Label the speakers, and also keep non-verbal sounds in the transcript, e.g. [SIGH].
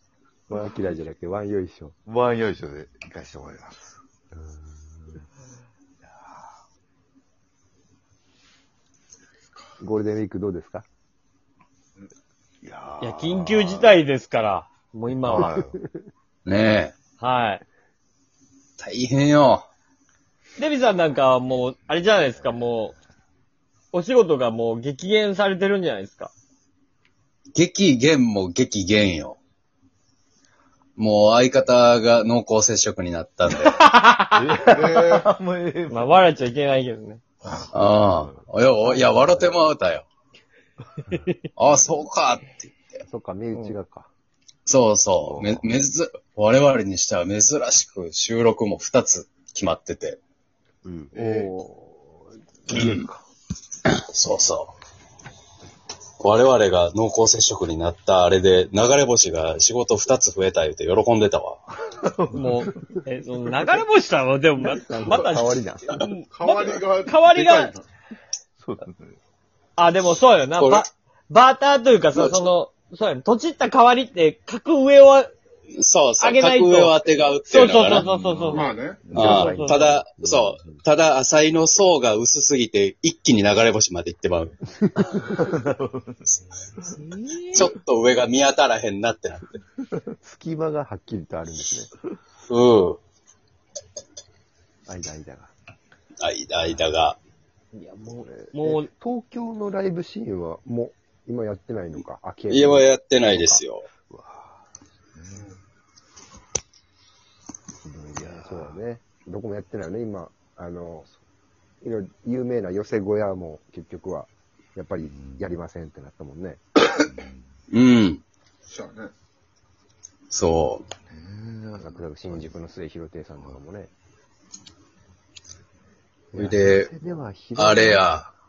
Speaker 1: ワン嫌いじゃなくて、ワンよいしょ。
Speaker 2: ワンよいしょで行かせてもらいます。
Speaker 1: ゴールデンウィークどうですか
Speaker 2: いや
Speaker 3: いや、緊急事態ですから、もう今は。
Speaker 2: は。
Speaker 4: ん。ねえ、
Speaker 3: は
Speaker 4: 大変よ。
Speaker 3: い。デビさんなんかはもう、あれじゃないですか、もう、お仕事がもう激減されてるんじゃないですか。
Speaker 4: 激減も激減よ。もう相方が濃厚接触になったん [LAUGHS] で。
Speaker 2: あもうええ
Speaker 3: まあ、笑っちゃいけないけどね。
Speaker 4: ああ。いや、いや、笑てまう [LAUGHS] たよ。ああ、そうかって。
Speaker 1: そっか、身内がか。
Speaker 4: そうそう。め、めず、我々にしては珍しく収録も2つ決まってて。
Speaker 2: うん
Speaker 1: おー、いいですか。
Speaker 4: そうそう。我々が濃厚接触になったあれで、流れ星が仕事2つ増えた言うて喜んでたわ。
Speaker 3: もう、え、その流れ星さんはでもま、また、
Speaker 1: 変わりだ。
Speaker 5: 代わりが、
Speaker 3: 代わりが
Speaker 5: でかい
Speaker 2: そうですね。
Speaker 3: あ、でもそうよな、
Speaker 4: これ
Speaker 3: バ、バーターというか
Speaker 4: ま
Speaker 3: さ、
Speaker 4: あ
Speaker 3: その、そうやん、とちった代わりって、格上を、
Speaker 4: そうそう。
Speaker 3: あげないと
Speaker 4: 格上を当てがうってい
Speaker 3: そううそうそう
Speaker 4: のかな。
Speaker 3: そうそうそ
Speaker 5: な
Speaker 3: う。
Speaker 5: まあね。
Speaker 4: あ
Speaker 3: そうそうそう
Speaker 4: あただ、そう。ただ、浅井の層が薄すぎて、一気に流れ星まで行ってま
Speaker 3: [LAUGHS]
Speaker 4: う。ちょっと上が見当たらへんなってなって。
Speaker 1: 隙間がはっきりとあるんですね。
Speaker 4: うん。
Speaker 1: 間、間が。
Speaker 4: 間、間が。
Speaker 1: いや、もう、
Speaker 3: もう、
Speaker 1: 東京のライブシーンは、もう、今やってないのか。あ、け
Speaker 4: 家はやってないですよ。
Speaker 1: そうだね。どこもやってないよね、今。あの、いろいろ有名な寄せ小屋も結局は、やっぱりやりませんってなったもんね。
Speaker 4: うん。
Speaker 5: そうね。
Speaker 4: そう。
Speaker 1: なんか新宿の末広亭さんとかもね。
Speaker 4: それで、あれや、